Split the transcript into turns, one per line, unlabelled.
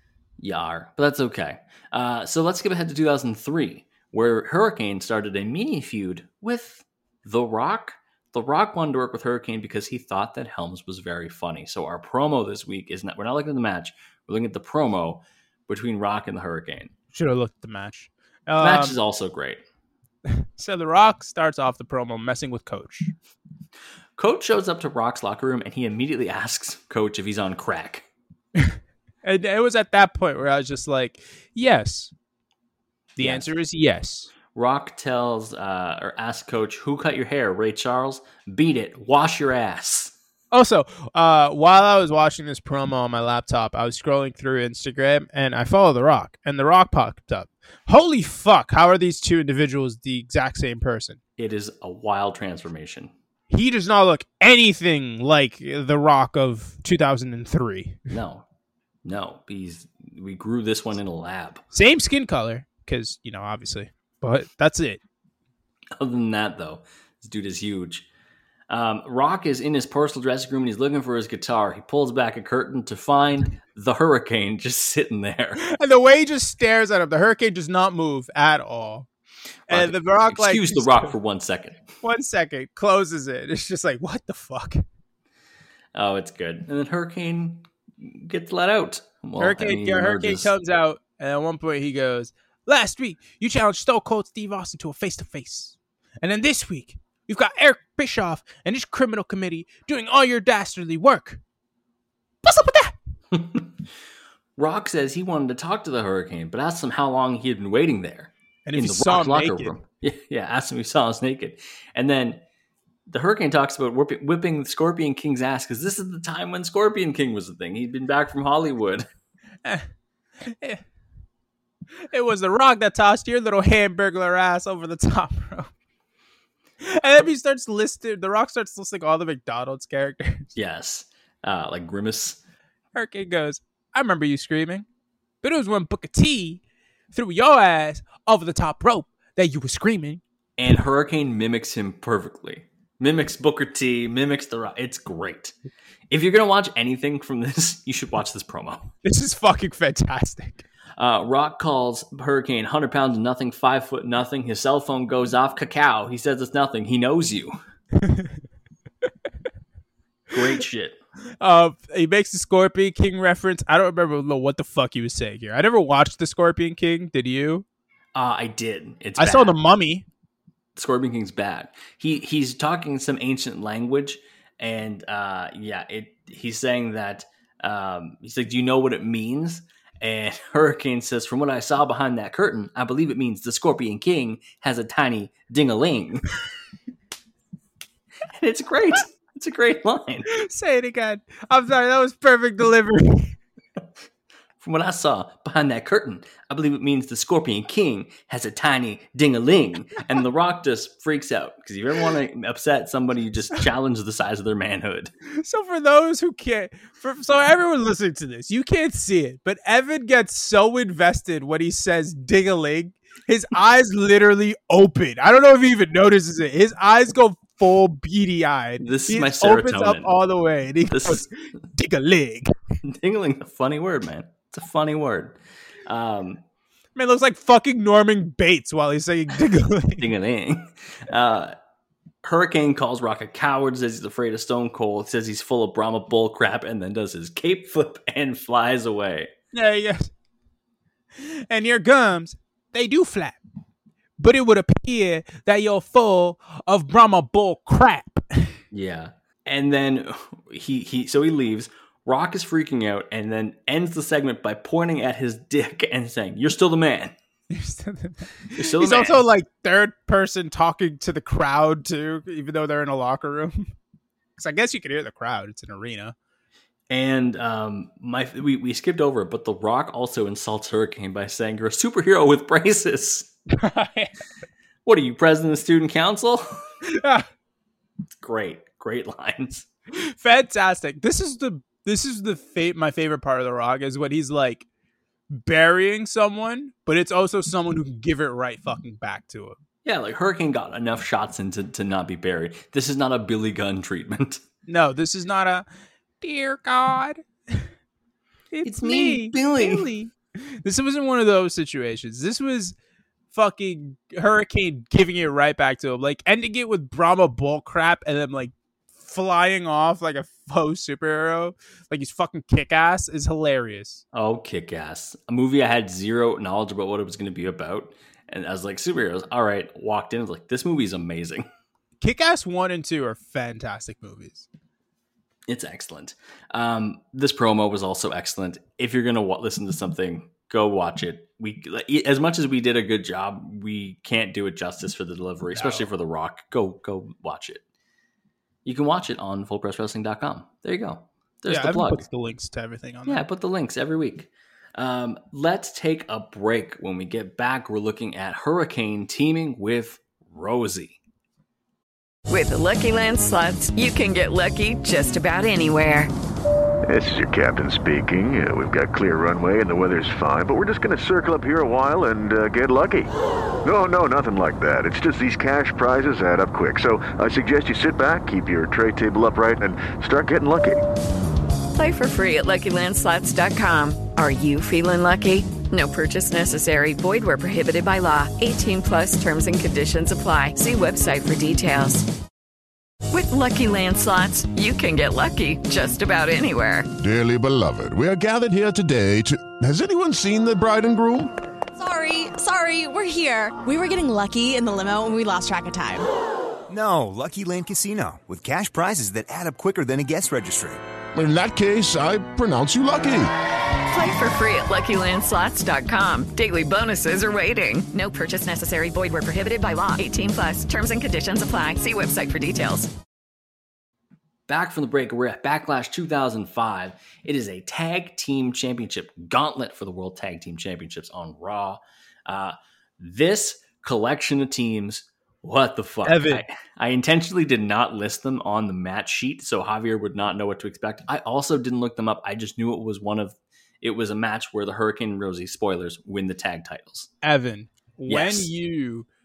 Yar. But that's okay. Uh, so let's skip ahead to 2003, where Hurricane started a mini feud with The Rock. The Rock wanted to work with Hurricane because he thought that Helms was very funny. So our promo this week is not, we're not looking at the match, we're looking at the promo between Rock and the Hurricane.
Should have looked at the match.
The
Um,
match is also great.
so The Rock starts off the promo messing with Coach.
Coach shows up to Rock's locker room and he immediately asks Coach if he's on crack.
And it was at that point where I was just like, yes. The
Yes.
answer is yes.
Rock tells uh, or asks Coach, "Who cut your hair? Ray Charles? Beat it. Wash your ass."
Also, uh, while I was watching this promo on my laptop, I was scrolling through Instagram and I follow The Rock, and The Rock popped up. Holy fuck! How are these two individuals the exact same person?
It is a wild transformation.
He does not look anything like The Rock of 2003.
No, no, he's we grew this one in a lab.
Same skin color, because you know, obviously, but that's it.
Other than that, though, this dude is huge. Um, Rock is in his personal dressing room and he's looking for his guitar. He pulls back a curtain to find the Hurricane just sitting there.
And the way he just stares at him, the hurricane does not move at all. And the Rock, like,
excuse the Rock for one second.
one second, closes it. It's just like, what the fuck?
Oh, it's good. And then Hurricane gets let out. Well,
Hurricane,
I mean,
yeah, Hurricane comes out, and at one point he goes, "Last week you challenged Stone Cold Steve Austin to a face to face, and then this week you've got Eric Bischoff and his criminal committee doing all your dastardly work. What's up with that?"
Rock says he wanted to talk to the Hurricane, but asked him how long he had been waiting there.
And if
in
he
the
saw
Rock's
him naked,
room. Yeah, yeah, asked him if he saw us naked. And then the Hurricane talks about whipping, whipping Scorpion King's ass because this is the time when Scorpion King was a thing. He'd been back from Hollywood.
it was the Rock that tossed your little hamburglar ass over the top rope. And then he starts listing. The Rock starts listing all the McDonald's characters.
Yes. Uh, like Grimace.
Hurricane goes, I remember you screaming, but it was when Booker T threw your ass over the top rope that you were screaming.
And Hurricane mimics him perfectly. Mimics Booker T, mimics the Rock. It's great. If you're going to watch anything from this, you should watch this promo.
This is fucking fantastic.
Uh, Rock calls Hurricane 100 pounds of nothing, five foot nothing. His cell phone goes off. Cacao. He says it's nothing. He knows you. Great shit.
Uh, he makes the Scorpion King reference. I don't remember what the fuck he was saying here. I never watched the Scorpion King. Did you?
Uh, I did. It's
I saw the Mummy.
Scorpion King's bad. He he's talking some ancient language, and uh, yeah, it he's saying that Um, he's like, "Do you know what it means?" And Hurricane says, "From what I saw behind that curtain, I believe it means the Scorpion King has a tiny ding-a-ling." and it's great. It's a great line.
Say it again. I'm sorry. That was perfect delivery.
From what I saw behind that curtain, I believe it means the Scorpion King has a tiny ding-a-ling. And The Rock just freaks out because if you ever want to upset somebody, you just challenge the size of their manhood.
So for those who can't, for so everyone listening to this, you can't see it, but Evan gets so invested when he says "ding a ling." His eyes literally open. I don't know if he even notices it. His eyes go full beady eyed.
This is
he
my
opens up all the way, and he
This
goes
is
"ding a ling."
ding-a-ling, a funny word, man. It's a funny word. Um,
Man looks like fucking Norman Bates while he's saying "ding a ling."
ding-a-ling. Uh, Hurricane calls Rock a coward, says he's afraid of Stone Cold, says he's full of Brahma bull crap, and then does his cape flip and flies away.
Yeah, yes. And your gums, they do flap. But it would appear that you're full of Brahma bull crap.
Yeah. And then he he so he leaves. Rock is freaking out and then ends the segment by pointing at his dick and saying, "You're still the man." You're still
He's
the man.
also like third person talking to the crowd too, even though they're in a locker room. Because I guess you can hear the crowd. It's an arena.
And um, my we, we skipped over it, but The Rock also insults Hurricane by saying, "You're a superhero with braces." What are you, president of the student council? Yeah. Great, great lines.
Fantastic. This is the this is the fa- my favorite part of the rock is when he's like burying someone, but it's also someone who can give it right fucking back to him.
Yeah, like Hurricane got enough shots in to, to not be buried. This is not a Billy Gunn treatment.
No, this is not a dear God. It's,
It's me,
me,
Billy."
This wasn't one of those situations. This was fucking Hurricane giving it right back to him, like ending it with Brahma bull crap and then like flying off like a faux superhero, like he's fucking kick ass is hilarious.
Oh, kick ass. A movie I had zero knowledge about what it was going to be about. And I was like, superheroes. All right. Walked in, was like, this movie's amazing.
Kick Ass 1 and 2 are fantastic movies.
It's excellent. Um, this promo was also excellent. If you're going to w- listen to something, go watch it. We, as much as we did a good job, we can't do it justice for the delivery, especially for The Rock. Go, go watch it. You can watch it on fullpresswrestling.com. There you go. There's
yeah,
the
Evan
plug.
puts the links to everything on
Yeah, I put the links every week. Um, let's take a break. When we get back, we're looking at Hurricane teaming with Rosey.
With the Lucky Land slots, you can get lucky just about anywhere.
This is your captain speaking. Uh, we've got clear runway and the weather's fine, but we're just going to circle up here a while and uh, get lucky. No, no, nothing like that. It's just these cash prizes add up quick. So I suggest you sit back, keep your tray table upright, and start getting lucky.
Play for free at LuckyLandSlots.com. Are you feeling lucky? No purchase necessary. Void where prohibited by law. 18 plus terms and conditions apply. See website for details. With Lucky Land Slots, you can get lucky just about anywhere.
Dearly beloved, we are gathered here today to. Has anyone seen the bride and groom?
Sorry, sorry, we're here. We were getting lucky in the limo and we lost track of time.
No, Lucky Land Casino, with cash prizes that add up quicker than a guest registry.
In that case, I pronounce you lucky.
Play for free at LuckyLandSlots.com. Daily bonuses are waiting. No purchase necessary. Void where prohibited by law. 18 plus. Terms and conditions apply. See website for details.
Back from the break, we're at Backlash 2005. It is a tag team championship gauntlet for the World Tag Team Championships on Raw. Uh, this collection of teams, what the fuck?
Evan.
I, I intentionally did not list them on the match sheet so Javier would not know what to expect. I also didn't look them up. I just knew it was one of, it was a match where the Hurricane and Rosey, spoilers, win the tag titles.
Evan, when you